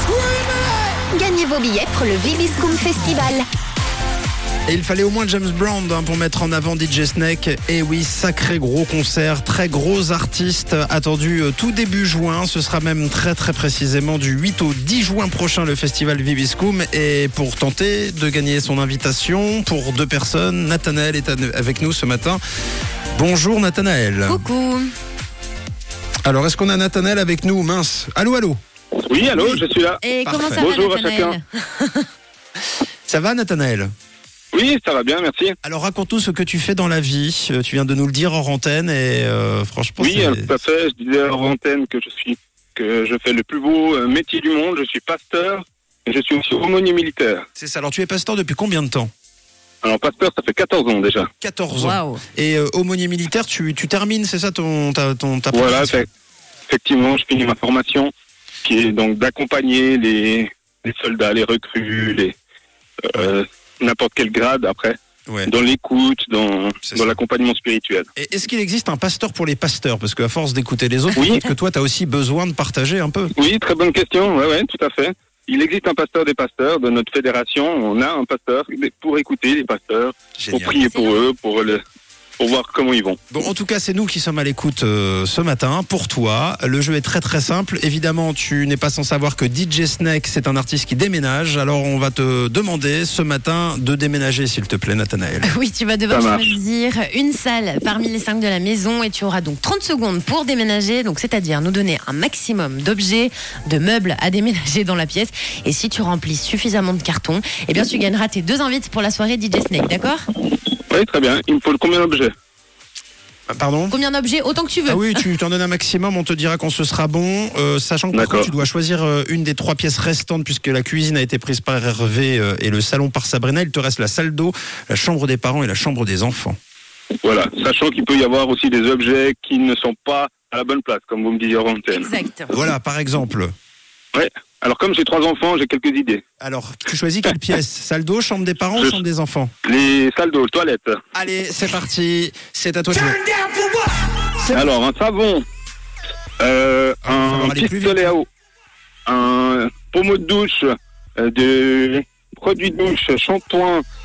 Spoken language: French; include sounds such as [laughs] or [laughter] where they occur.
gagnez vos billets pour le Viviscum Festival. Et il fallait au moins James Brown hein, pour mettre en avant DJ Snake. Et oui, sacré gros concert, très gros artiste attendu euh, tout début juin. Ce sera même très très précisément du 8 au 10 juin prochain le festival Viviscum. Et pour tenter de gagner son invitation pour deux personnes, Nathanaël est ane- avec nous ce matin. Bonjour Nathanaël. Coucou. Alors est-ce qu'on a Nathanaël avec nous Mince. Allô, allô. Oui, allô, je suis là. Et Parfait. comment ça Bonjour va, à Nathanaël Ça va Nathanaël Oui, ça va bien, merci. Alors raconte-nous ce que tu fais dans la vie. Euh, Tu viens de nous le dire hors antenne et euh, franchement, Oui, c'est- euh, tout à fait. Je disais en antenne que je suis que je fais le plus beau euh, métier du monde. Je suis pasteur et je suis aussi aumônier militaire. c'est ça. Alors tu es pasteur depuis combien de temps Alors pasteur, ça fait 14 ans déjà. Ah, 14 ans. Waouh Et euh, aumônier militaire, tu, tu termines, c'est ça ton, ta, ton, ta Voilà, profession fait- effectivement, je finis ma formation qui est donc d'accompagner les, les soldats, les recrues, les euh, n'importe quel grade après, Ouais. dans l'écoute, dans, C'est dans ça. l'accompagnement spirituel. Et Est-ce qu'il existe un pasteur pour les pasteurs Parce qu'à force d'écouter les autres, Oui. peut-être que toi, tu as aussi besoin de partager un peu. Oui, très bonne question. Ouais, ouais, tout à fait. Il existe un pasteur des pasteurs de notre fédération. On a un pasteur pour écouter les pasteurs, pour prier pour eux, pour le, pour voir comment ils vont. Bon, en tout cas, c'est nous qui sommes à l'écoute euh, ce matin pour toi. Le jeu est très très simple. Évidemment, tu n'es pas sans savoir que DJ Snake, c'est un artiste qui déménage. Alors, on va te demander ce matin de déménager, s'il te plaît, Nathanaël. [laughs] Oui, tu vas devoir Ça marche. choisir une salle parmi les cinq de la maison et tu auras donc 30 secondes pour déménager, donc c'est-à-dire nous donner un maximum d'objets, de meubles à déménager dans la pièce. Et si tu remplis suffisamment de cartons, eh bien tu gagneras tes deux invites pour la soirée DJ Snake, d'accord Oui, très bien. Il me faut combien d'objets Ah, Pardon Combien d'objets Autant que tu veux. Ah oui, tu t'en donnes un maximum, on te dira quand ce sera bon, euh, sachant que par D'accord. contre, tu dois choisir euh, une des trois pièces restantes puisque la cuisine a été prise par Hervé euh, et le salon par Sabrina. Il te reste la salle d'eau, la chambre des parents et la chambre des enfants. Voilà. Sachant qu'il peut y avoir aussi des objets qui ne sont pas à la bonne place, comme vous me disiez en antenne. Exact. Voilà, par exemple. Alors, comme j'ai trois enfants, j'ai quelques idées. Alors, tu choisis quelle pièce Salle d'eau, chambre des parents ou Je- chambre des enfants Les salles d'eau, toilettes. Allez, c'est parti, c'est à toi de jouer. Alors, un savon, euh, va un falloir aller plus hein. pistolet à eau, un pommeau de douche, euh, des produits de douche, shampoing,